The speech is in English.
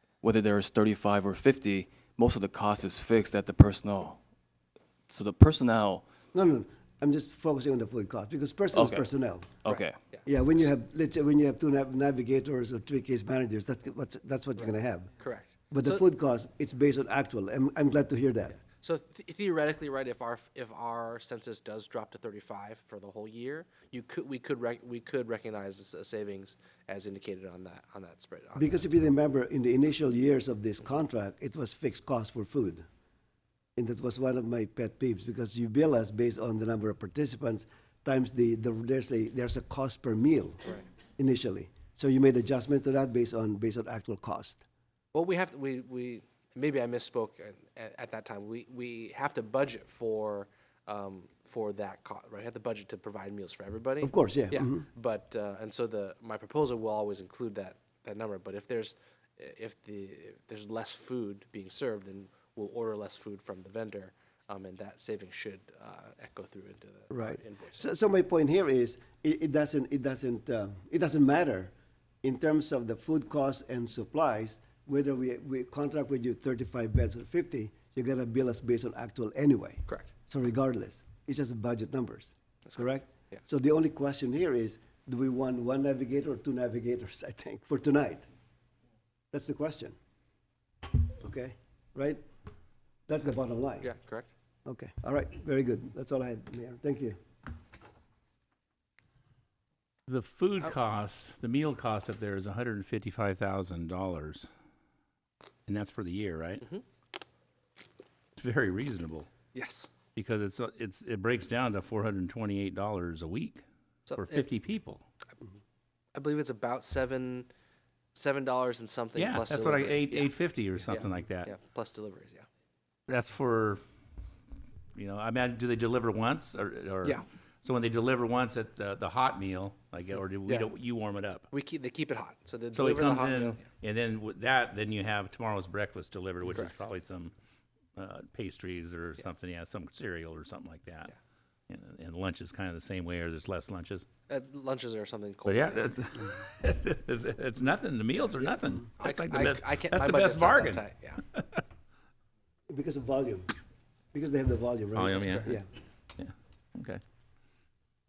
whether there's 35 or 50, most of the cost is fixed at the personnel. So the personnel, No, no, I'm just focusing on the food cost because personnel Okay. is personnel. okay. Yeah, when you have, let's say, when you have two nav- navigators or three case managers, that's what's, that's what you're gonna have. Correct. But the So- food cost, it's based on actual. I'm, I'm glad to hear that. So th- theoretically, right, if our if our census does drop to 35 for the whole year, you could we could rec- we could recognize this as savings as indicated on that on that spread. On Because if you remember, in the initial years of this contract, it was fixed cost for food. And that was one of my pet peeves because you bill us based on the number of participants times the, the there's a there's a cost per meal initially. So you made adjustment to that based on based on actual cost. Well, we have to, we we maybe I misspoke at, at that time. We we have to budget for um, for that cost, right? We have to budget to provide meals for everybody. Of course, yeah, Mm-hmm. Yeah. But uh, and so the my proposal will always include that that number. But if there's if the if there's less food being served, then we'll order less food from the vendor, um, and that saving should uh, echo through into the Right. invoice. So, so my point here is, it, it doesn't, it doesn't, uh, it doesn't matter in terms of the food costs and supplies, whether we, we contract with you thirty-five beds or fifty, you're gonna bill us based on actual anyway. Correct. So regardless, it's just budget numbers, correct? Yeah. So the only question here is, do we want one navigator or two navigators, I think, for tonight? That's the question. Okay, right? That's the bottom line. Yeah. Correct. Okay, all right, very good. That's all I had, Mayor. Thank you. The food Oh. cost, the meal cost up there is hundred and fifty-five thousand dollars, and that's for the year, right? Mm-hmm. It's very reasonable Yes. because it's uh, it's it breaks down to four hundred and twenty-eight dollars a week So for it- fifty people. I believe it's about seven seven dollars and something. Yeah, plus that's what I delivery. eight Yeah, eight fifty or yeah, something like that. Yeah. Plus deliveries. Yeah. That's for, you know, I mean, do they deliver once or or? Yeah. So when they deliver once at the the hot meal, like, or do we Yeah. don't you warm it up? We keep they keep it hot, so they So it deliver the comes hot meal. in, and then with that, then you have tomorrow's breakfast delivered, which is probably some uh, pastries or something, yeah, some cereal or something like that. And, and lunch is kind of the same way, or there's less lunches. Uh, lunches are something cold. But yeah, that's, it's, it's nothing. The meals are nothing. I, That's like the I, best. I can't, that's my the budget's best not that bargain. tight, Yeah. Because of volume, because they have the volume, right? Volume, yeah. Yeah. Okay.